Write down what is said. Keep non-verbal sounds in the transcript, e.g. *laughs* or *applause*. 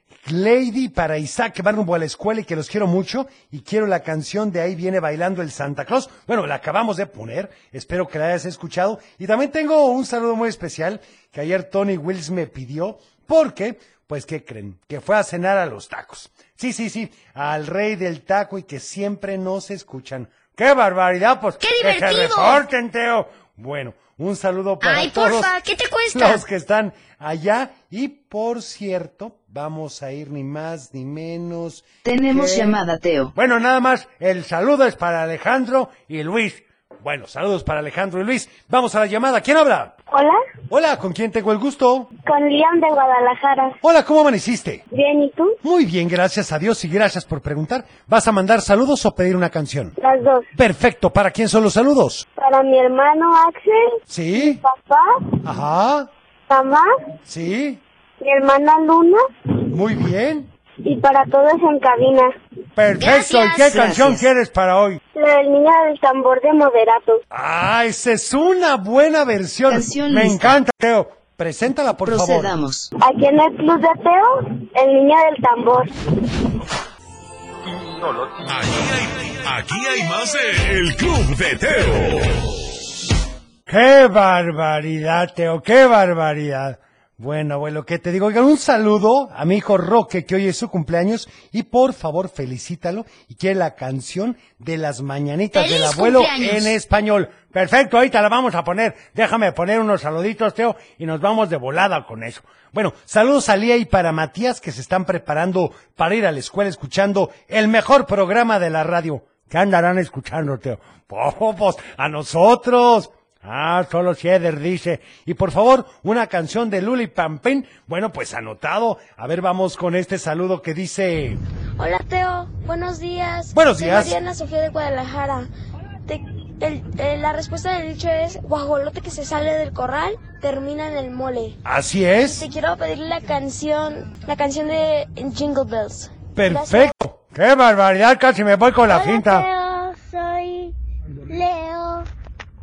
Lady, para Isaac, que van rumbo a la escuela y que los quiero mucho. Y quiero la canción de Ahí viene bailando el Santa Claus. Bueno, la acabamos de poner. Espero que la hayas escuchado. Y también tengo un saludo muy especial que ayer Tony Wills me pidió. Porque, pues, ¿qué creen? Que fue a cenar a los tacos. Sí, sí, sí, al rey del taco y que siempre nos escuchan. ¡Qué barbaridad! Pues ¡Qué Que se divertido! reporten, Teo. Bueno, un saludo para Ay, todos porfa, ¿qué te cuesta? Los que están allá. Y por cierto, vamos a ir ni más ni menos. Tenemos que- llamada, Teo. Bueno, nada más, el saludo es para Alejandro y Luis. Bueno, saludos para Alejandro y Luis. Vamos a la llamada. ¿Quién habla? Hola, Hola, ¿con quién tengo el gusto? con Liam de Guadalajara. Hola, ¿cómo amaneciste? Bien, ¿y tú? Muy bien, gracias a Dios y gracias por preguntar. ¿Vas a mandar saludos o pedir una canción? Las dos. Perfecto, ¿para quién son los saludos? Para mi hermano Axel, ¿Sí? papá, Ajá. mamá, ¿Sí? mi hermana Luna Muy bien. y para todos en cabina. Perfecto, ¿y qué Gracias. canción Gracias. quieres para hoy? La del niño del tambor de moderato. Ah, esa es una buena versión. Canción Me lista. encanta, Teo. Preséntala, por Procedamos. Aquí en el Club de Teo, el niño del tambor. Aquí hay más de El Club de Teo. favor. Qué barbaridad, Teo, qué barbaridad. Bueno, abuelo, ¿qué te digo? Oigan, un saludo a mi hijo Roque, que hoy es su cumpleaños, y por favor felicítalo y quiere la canción de las mañanitas del ¡Feliz abuelo cumpleaños! en español. Perfecto, ahorita la vamos a poner. Déjame poner unos saluditos, Teo, y nos vamos de volada con eso. Bueno, saludos a Lía y para Matías, que se están preparando para ir a la escuela escuchando el mejor programa de la radio. ¿Qué andarán escuchando, Teo? *laughs* Oh, pues, a nosotros. Ah, solo Sheder dice. Y por favor, una canción de Luli Pampín. Bueno, pues anotado. A ver, vamos con este saludo que dice... Hola Teo, buenos días. Buenos Soy días. Mariana Sofía de Guadalajara. Te- el- eh, la respuesta del dicho es guajolote que se sale del corral termina en el mole. Así es. Te quiero pedir la canción, la canción de Jingle Bells. Perfecto. Qué barbaridad, casi me voy con la Hola, cinta. Teo, soy Leo.